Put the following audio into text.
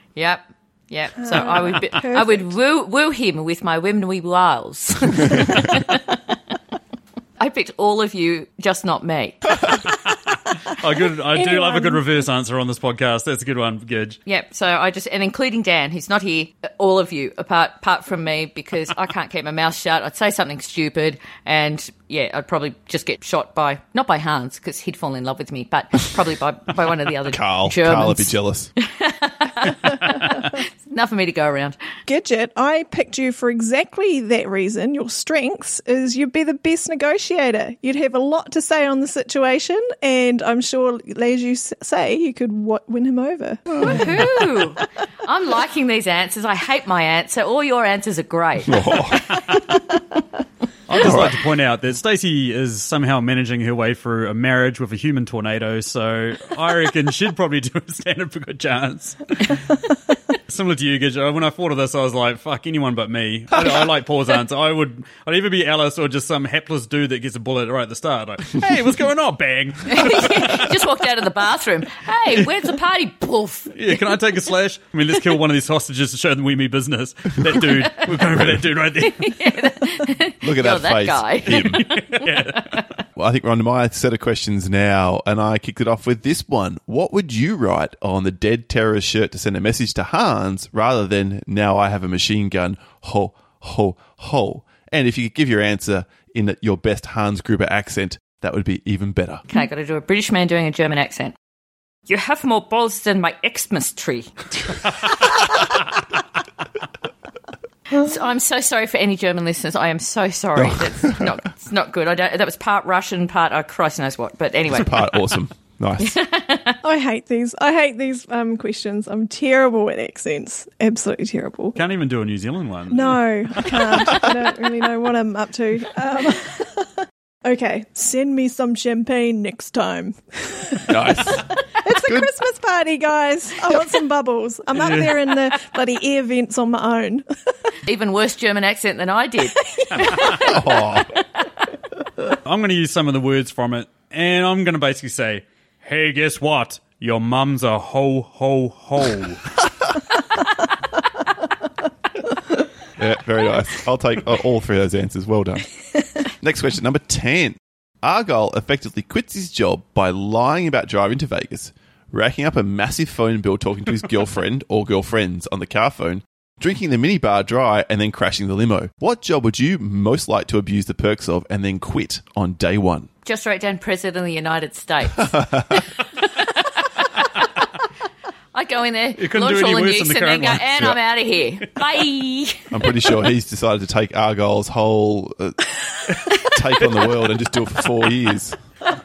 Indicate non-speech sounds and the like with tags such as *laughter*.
Yep. Yep. Ah. So I would, be, I would woo, woo him with my womenly wiles. *laughs* I picked all of you, just not me. I, good, I do love a good reverse answer on this podcast. That's a good one, Gidge. Yep. So I just, and including Dan, who's not here, all of you, apart apart from me, because I can't keep my mouth shut. I'd say something stupid, and yeah, I'd probably just get shot by not by Hans because he'd fall in love with me, but probably by by one of the other Carl, Germans. Carl would be jealous. *laughs* Enough for me to go around. Gidget, I picked you for exactly that reason. Your strengths is you'd be the best negotiator. You'd have a lot to say on the situation, and I'm sure, as you say, you could w- win him over. Ooh, *laughs* I'm liking these answers. I hate my answer. All your answers are great. Oh. *laughs* I'd just like to point out that Stacey is somehow managing her way through a marriage with a human tornado, so I reckon she'd probably do a stand up a good chance. *laughs* Similar to you, Gidge, uh, when I thought of this, I was like, fuck, anyone but me. I, I *laughs* like Paul's answer. I would, I'd either be Ellis or just some hapless dude that gets a bullet right at the start. Like, *laughs* hey, what's going on? Bang. *laughs* Just walked out of the bathroom. Hey, where's the party? Poof. Yeah, can I take a slash? I mean, let's kill one of these hostages to show them we mean business. That dude, we're going for that dude right there. Look at You're that, that face. guy. Him. Well, I think we're on to my set of questions now, and I kicked it off with this one. What would you write on the dead terrorist shirt to send a message to Hans rather than now I have a machine gun? Ho, ho, ho. And if you could give your answer in your best Hans Gruber accent, that would be even better. Okay, I got to do a British man doing a German accent. You have more balls than my Xmas tree. *laughs* So I'm so sorry for any German listeners. I am so sorry. That's not, it's not good. I don't, that was part Russian, part uh, Christ knows what. But anyway, Part awesome. *laughs* Nice. *laughs* I hate these. I hate these um, questions. I'm terrible at accents. Absolutely terrible. Can't even do a New Zealand one. No, I can't. I don't really know what I'm up to. Um, *laughs* okay, send me some champagne next time. nice. *laughs* It's a Christmas party, guys. I want some bubbles. I'm up there in the bloody air vents on my own. even worse German accent than I did. Oh, I'm going to use some of the words from it, and I'm going to basically say, hey, guess what? Your mum's a ho, ho, ho. Yeah, very nice. I'll take uh, all three of those answers. Well done. Next question, number 10. Argyle effectively quits his job by lying about driving to Vegas, racking up a massive phone bill talking to his *laughs* girlfriend or girlfriends on the car phone, drinking the minibar dry, and then crashing the limo. What job would you most like to abuse the perks of and then quit on day one? Just write down President of the United States. *laughs* I go in there, launch all the worse than nukes, the and then go, one. and I'm out of here. *laughs* Bye. I'm pretty sure he's decided to take Argyle's whole uh, *laughs* take on the world and just do it for four years.